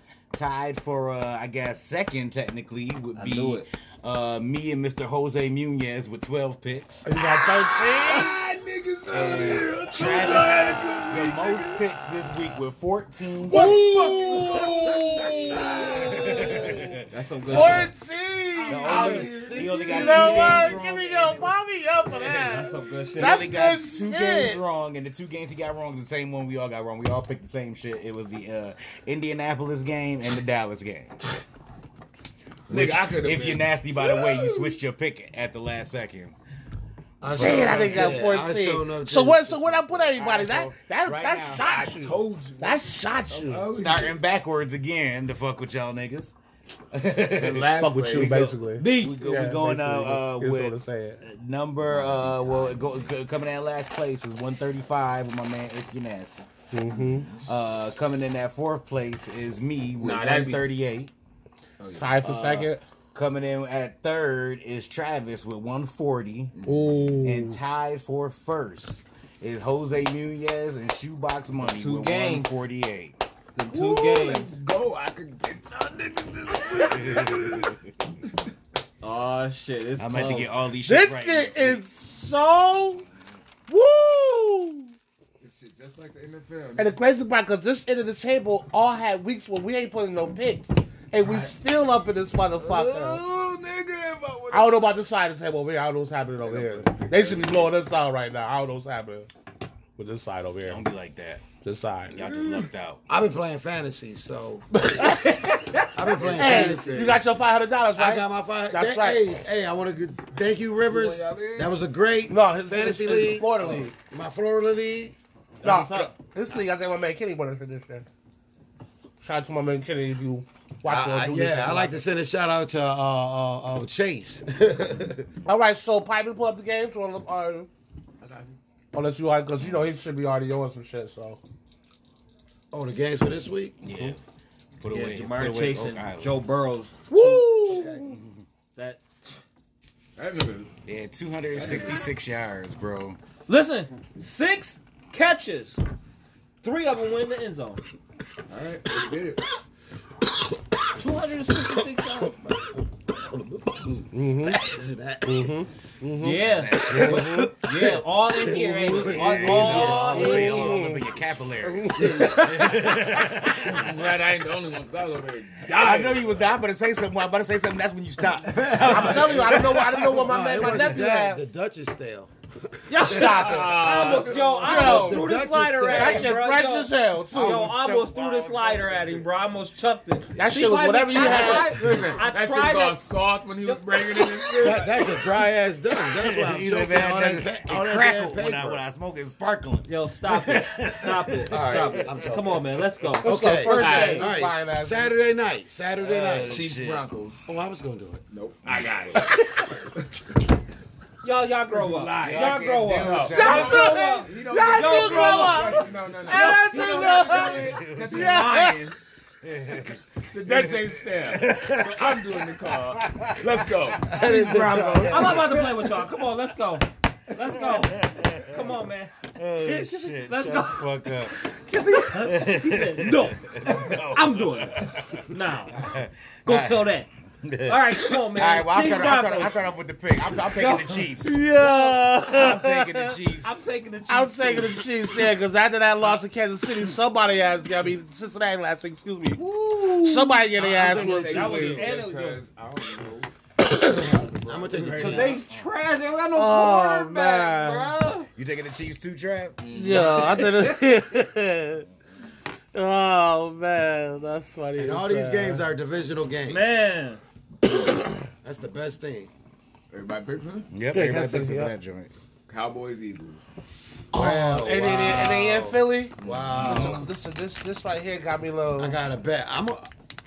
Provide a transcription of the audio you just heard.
tied for uh, I guess second technically would I knew be it. uh, me and Mr. Jose Munez with twelve picks. You got Ah, niggas out here. Travis, the most picks this week with fourteen. 13. That's some good. shit. 14. Only- he only You got know two games what? wrong. Give me your mommy up for That's that. some good shit. He only That's got good two shit. games wrong, and the two games he got wrong is the same one we all got wrong. We all picked the same shit. It was the uh, Indianapolis game and the Dallas game. Nigga, I could If have been. you're nasty, by the way, you switched your pick at the last second. I Man, I think got 14. So what? So what I put everybody? All right, That so that right that now, shot I you. told you. That shot you. Starting backwards again to fuck with y'all niggas. last Fuck with you, place. basically. We, D. go, we going out uh, with. with number uh well go, go, coming in at last place is 135 with my man If You Nasty. Mm-hmm. Uh, coming in at fourth place is me with Nah, that'd be- 138. Oh, Tie Uh, for second. Coming in at third is Travis with 140, and Ooh. tied for first is Jose Nunez and Shoebox Money Two with games. 148. The two Ooh, games. Let's go. I could get y'all niggas this week. Oh shit. It's I'm about to close. get all these shit This right. shit next is so. Woo! This shit just like the NFL. And the crazy part, because this end of the table all had weeks where we ain't putting no picks. And we still up in this motherfucker. Ooh, nigga, if I would I don't know about this side of the table over here. I don't know what's happening over here. They should be blowing us out right now. I don't know what's happening with this side over week. here. Don't be like that. This side. Y'all just lucked out. I've been playing fantasy, so I've been playing Hey, fantasy. you got your $500, right? I got my five. That's That's right. Hey, hey, I want to thank you, Rivers. You want y'all in? That was a great No, his- fantasy his- his league. Oh. Florida league. My Florida league. No, what's up. this thing I think my man Kenny wanted for this then. Shout out to my man Kenny if you watch I, I- or do this yeah, and I watch like to send a shout out to uh, uh, uh, Chase. it. All right, so Pipe pull up the games on the. Uh, Unless you are, because you know he should be already on some shit. So oh, the games for this week. Yeah. Put Yeah, away. put Jamar away Chase Oak and Island. Joe Burrows. woo. That That nigga. Yeah, 266 yards, bro. listen, six catches, three of them went in the end zone. All right, we did it. Two hundred and sixty-six yards. bro. Mm-hmm. Is it that? Yeah, Mm-hmm. yeah, all in here, ain't it? all, all All in here. all up in your capillary. I'm glad I ain't the only one. 'cause I was over here I dying. know you was dying. I'm about to say something. I'm about to say something. That's when you stop. I'm telling you, I don't know. I don't know what my man, It my wasn't nephew that, had. The Dutch is stale. Yo, Stop it. I almost, yo, I Yo, almost the threw the Dutchess slider thing. at That him, shit bro. fresh Yo, as hell too. Yo, I almost threw the wild slider at him, bro. I almost chucked it. That See shit was why I whatever just- you I had. tried- Listen, I that tried shit to- got soft when he was bringing it in. That, that's a dry ass dunk. That's why I'm Either choking that all or that, it pa- all that crackled damn when I, paper. when I smoke it, it's sparkling. Yo, stop it. Stop it. All Stop right, it. I'm joking. Come on, man. Let's go. Okay. First All day. right. All All Fine right. ass. Saturday night. Saturday night. Oh, shit. Chiefs Broncos. Oh, I was gonna do it. Nope. I got it. Y'all, y'all grow up. Lie. Y'all Y'all grow can't up. do it. Y'all Y'all grow too- up. Y'all y'all too grow up. No, no, no. Y'all He too don't grow up. do it 'cause you're Yeah. lying. The Dutch ain't stabbed. So I'm doing the call. Let's go. That is the dry- I'm not about to play with y'all. Come on, let's go. Let's go. Come on, man. Oh, shit. Let's Shut go. the fuck up. He said, no. I'm doing it. Now. Go All right. tell that. All right, come on, man. All right, well, I'll Chiefs, start, I'll, start, I'll Broncos. start off with the pick. I'm, I'm taking the Chiefs. I'm Yeah. taking the Chiefs. I'm taking the Chiefs. I'm taking the Chiefs, yeah, because after that loss to Kansas City, somebody asked, I mean, Cincinnati last week, excuse me. Somebody get their I'm ass taking the whooped. Chiefs. too. was Because anecdotal. I don't know. I'm gonna take the Cause Chiefs. they trash. They don't got no Oh, quarterback, man. bro. You taking the Chiefs too, Trav? Yeah, I did Oh, man, that's funny. And all these games are divisional games. Man. That's the best thing. Everybody picks him? Yep, Yeah, everybody that's picks it, up yeah. for that joint. Cowboys, Eagles. Wow. And, then and then in wow. Philly, Wow. this, this, this right here got me low. I got a bet. I'm a.